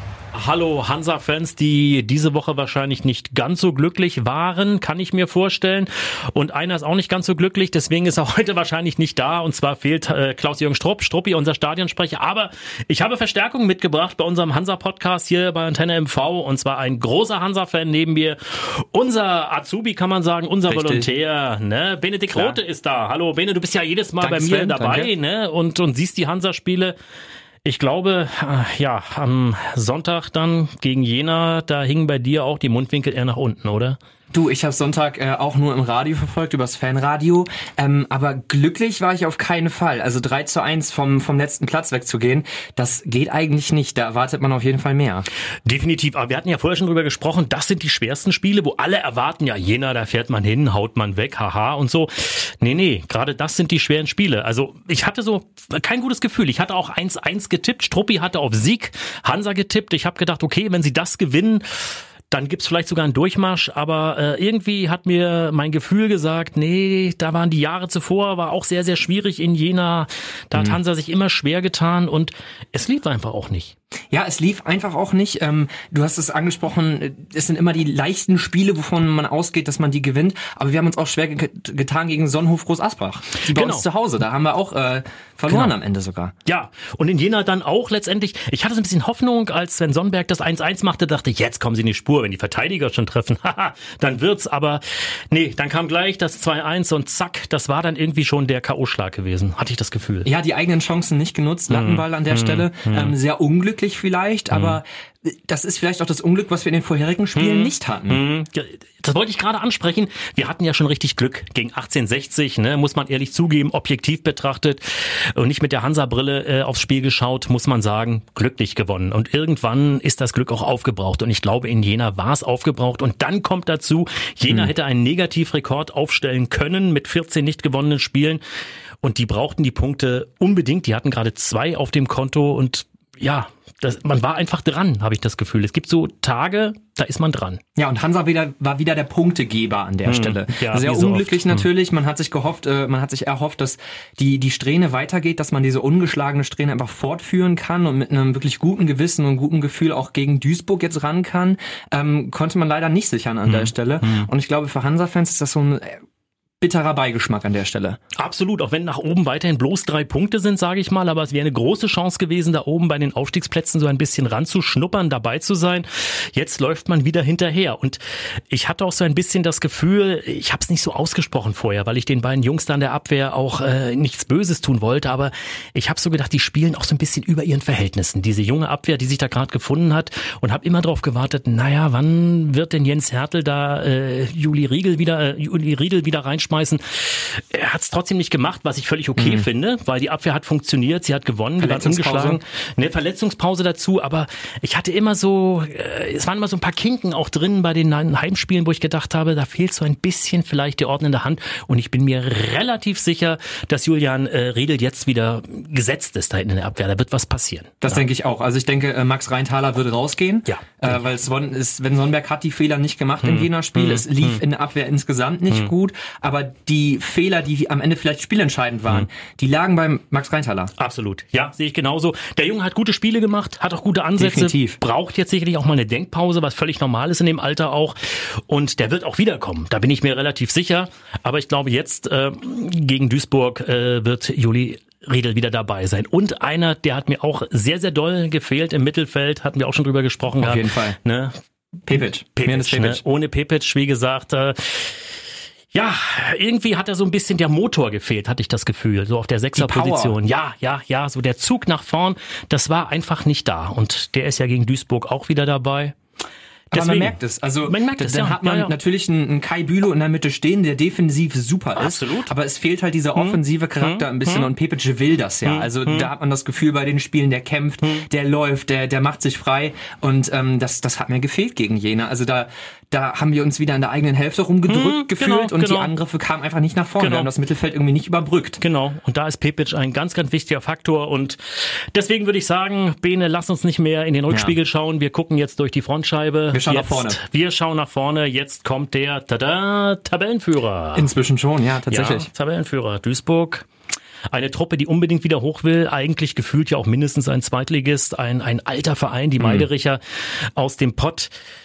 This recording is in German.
Hallo Hansa-Fans, die diese Woche wahrscheinlich nicht ganz so glücklich waren, kann ich mir vorstellen. Und einer ist auch nicht ganz so glücklich, deswegen ist er heute wahrscheinlich nicht da. Und zwar fehlt äh, Klaus-Jürgen Strupp, Struppi, unser Stadionsprecher. Aber ich habe Verstärkung mitgebracht bei unserem Hansa-Podcast hier bei Antenne MV. Und zwar ein großer Hansa-Fan neben mir. Unser Azubi, kann man sagen, unser Richtig. Volontär. Ne? Benedikt Klar. Rote ist da. Hallo Bene, du bist ja jedes Mal Danke bei mir Sven, dabei ne? und, und siehst die Hansa-Spiele. Ich glaube, äh, ja, am Sonntag dann gegen Jena, da hingen bei dir auch die Mundwinkel eher nach unten, oder? Du, ich habe Sonntag äh, auch nur im Radio verfolgt, übers Fanradio. Ähm, aber glücklich war ich auf keinen Fall. Also 3 zu 1 vom, vom letzten Platz wegzugehen, das geht eigentlich nicht. Da erwartet man auf jeden Fall mehr. Definitiv. Aber wir hatten ja vorher schon drüber gesprochen, das sind die schwersten Spiele, wo alle erwarten, ja, Jena, da fährt man hin, haut man weg, haha und so. Nee, nee, gerade das sind die schweren Spiele. Also ich hatte so kein gutes Gefühl. Ich hatte auch 1-1 getippt. Struppi hatte auf Sieg, Hansa getippt. Ich habe gedacht, okay, wenn sie das gewinnen, dann gibt's vielleicht sogar einen Durchmarsch, aber äh, irgendwie hat mir mein Gefühl gesagt, nee, da waren die Jahre zuvor, war auch sehr, sehr schwierig in Jena. Da hat mhm. Hansa sich immer schwer getan und es lief einfach auch nicht. Ja, es lief einfach auch nicht. Ähm, du hast es angesprochen, es sind immer die leichten Spiele, wovon man ausgeht, dass man die gewinnt. Aber wir haben uns auch schwer getan gegen Sonnenhof Groß Asbach. Die bei genau. uns zu Hause. Da haben wir auch äh, verloren genau. am Ende sogar. Ja, und in Jena dann auch letztendlich. Ich hatte so ein bisschen Hoffnung, als Sven Sonnenberg das 1-1 machte, dachte ich, jetzt kommen sie in die Spur, wenn die Verteidiger schon treffen. Haha, dann wird's. Aber nee, dann kam gleich das 2-1 und zack, das war dann irgendwie schon der K.O.-Schlag gewesen. Hatte ich das Gefühl. Ja, die eigenen Chancen nicht genutzt. Lattenball an der mhm. Stelle. Mhm. Ähm, sehr unglücklich unglücklich vielleicht, mhm. aber das ist vielleicht auch das Unglück, was wir in den vorherigen Spielen mhm. nicht hatten. Mhm. Das wollte ich gerade ansprechen. Wir hatten ja schon richtig Glück gegen 1860, ne, muss man ehrlich zugeben, objektiv betrachtet und nicht mit der Hansa-Brille äh, aufs Spiel geschaut, muss man sagen, glücklich gewonnen. Und irgendwann ist das Glück auch aufgebraucht. Und ich glaube, in Jena war es aufgebraucht. Und dann kommt dazu, Jena mhm. hätte einen Negativrekord aufstellen können mit 14 nicht gewonnenen Spielen. Und die brauchten die Punkte unbedingt. Die hatten gerade zwei auf dem Konto und ja, das, man war einfach dran, habe ich das Gefühl. Es gibt so Tage, da ist man dran. Ja, und Hansa wieder, war wieder der Punktegeber an der hm, Stelle. Ja, Sehr so unglücklich oft. Hm. natürlich. Man hat sich gehofft, äh, man hat sich erhofft, dass die, die Strähne weitergeht, dass man diese ungeschlagene Strähne einfach fortführen kann und mit einem wirklich guten Gewissen und gutem Gefühl auch gegen Duisburg jetzt ran kann. Ähm, konnte man leider nicht sichern an hm. der Stelle. Hm. Und ich glaube, für Hansa-Fans ist das so ein bitterer Beigeschmack an der Stelle. Absolut, auch wenn nach oben weiterhin bloß drei Punkte sind, sage ich mal, aber es wäre eine große Chance gewesen, da oben bei den Aufstiegsplätzen so ein bisschen ranzuschnuppern, dabei zu sein. Jetzt läuft man wieder hinterher und ich hatte auch so ein bisschen das Gefühl, ich habe es nicht so ausgesprochen vorher, weil ich den beiden Jungs da an der Abwehr auch äh, nichts Böses tun wollte, aber ich habe so gedacht, die spielen auch so ein bisschen über ihren Verhältnissen. Diese junge Abwehr, die sich da gerade gefunden hat und habe immer darauf gewartet, naja, wann wird denn Jens Hertel da äh, Juli Riegel wieder, äh, Juli Riedel wieder reinschmeißen? Rausschmeißen. Er hat es trotzdem nicht gemacht, was ich völlig okay mhm. finde, weil die Abwehr hat funktioniert, sie hat gewonnen, die waren ungeschlagen. Eine Verletzungspause dazu, aber ich hatte immer so, äh, es waren immer so ein paar Kinken auch drin bei den Heimspielen, wo ich gedacht habe, da fehlt so ein bisschen vielleicht die ordnende Hand und ich bin mir relativ sicher, dass Julian äh, Riedel jetzt wieder gesetzt ist da hinten in der Abwehr. Da wird was passieren. Das ja. denke ich auch. Also ich denke, äh, Max Reintaler würde rausgehen, ja. äh, weil Sven ist, wenn Sonnenberg hat die Fehler nicht gemacht hm. im Jena-Spiel, hm. es lief hm. in der Abwehr insgesamt nicht hm. gut, aber die Fehler, die am Ende vielleicht spielentscheidend waren, mhm. die lagen beim Max Reintaler. Absolut. Ja, sehe ich genauso. Der Junge hat gute Spiele gemacht, hat auch gute Ansätze. Definitiv. Braucht jetzt sicherlich auch mal eine Denkpause, was völlig normal ist in dem Alter auch. Und der wird auch wiederkommen. Da bin ich mir relativ sicher. Aber ich glaube, jetzt äh, gegen Duisburg äh, wird Juli Riedel wieder dabei sein. Und einer, der hat mir auch sehr, sehr doll gefehlt im Mittelfeld, hatten wir auch schon drüber gesprochen. Auf gehabt. jeden Fall. Ne? Pepic. Pepic, Pepic. Ne? Ohne Pepic, wie gesagt, äh, ja, irgendwie hat er so ein bisschen der Motor gefehlt, hatte ich das Gefühl, so auf der Sechserposition. Ja, ja, ja, so der Zug nach vorn, das war einfach nicht da. Und der ist ja gegen Duisburg auch wieder dabei. Aber man merkt es. Also man merkt es, dann ja. hat man ja, ja. natürlich einen, einen, Kai Bülow in der Mitte stehen, der defensiv super ist. Absolut. Aber es fehlt halt dieser hm. offensive Charakter hm. ein bisschen hm. und Pepic will das ja. Hm. Also hm. da hat man das Gefühl bei den Spielen, der kämpft, hm. der läuft, der, der macht sich frei und ähm, das, das hat mir gefehlt gegen Jena. Also da, da haben wir uns wieder in der eigenen Hälfte rumgedrückt hm, gefühlt genau, und genau. die Angriffe kamen einfach nicht nach vorne. Genau. Wir haben das Mittelfeld irgendwie nicht überbrückt. Genau. Und da ist Pepic ein ganz, ganz wichtiger Faktor. Und deswegen würde ich sagen, Bene, lass uns nicht mehr in den Rückspiegel ja. schauen. Wir gucken jetzt durch die Frontscheibe. Wir schauen jetzt, nach vorne. Wir schauen nach vorne. Jetzt kommt der tada, Tabellenführer. Inzwischen schon, ja, tatsächlich. Ja, Tabellenführer. Duisburg Eine Truppe, die unbedingt wieder hoch will, eigentlich gefühlt ja auch mindestens ein Zweitligist, ein, ein alter Verein, die mhm. Meidericher mhm. aus dem Pott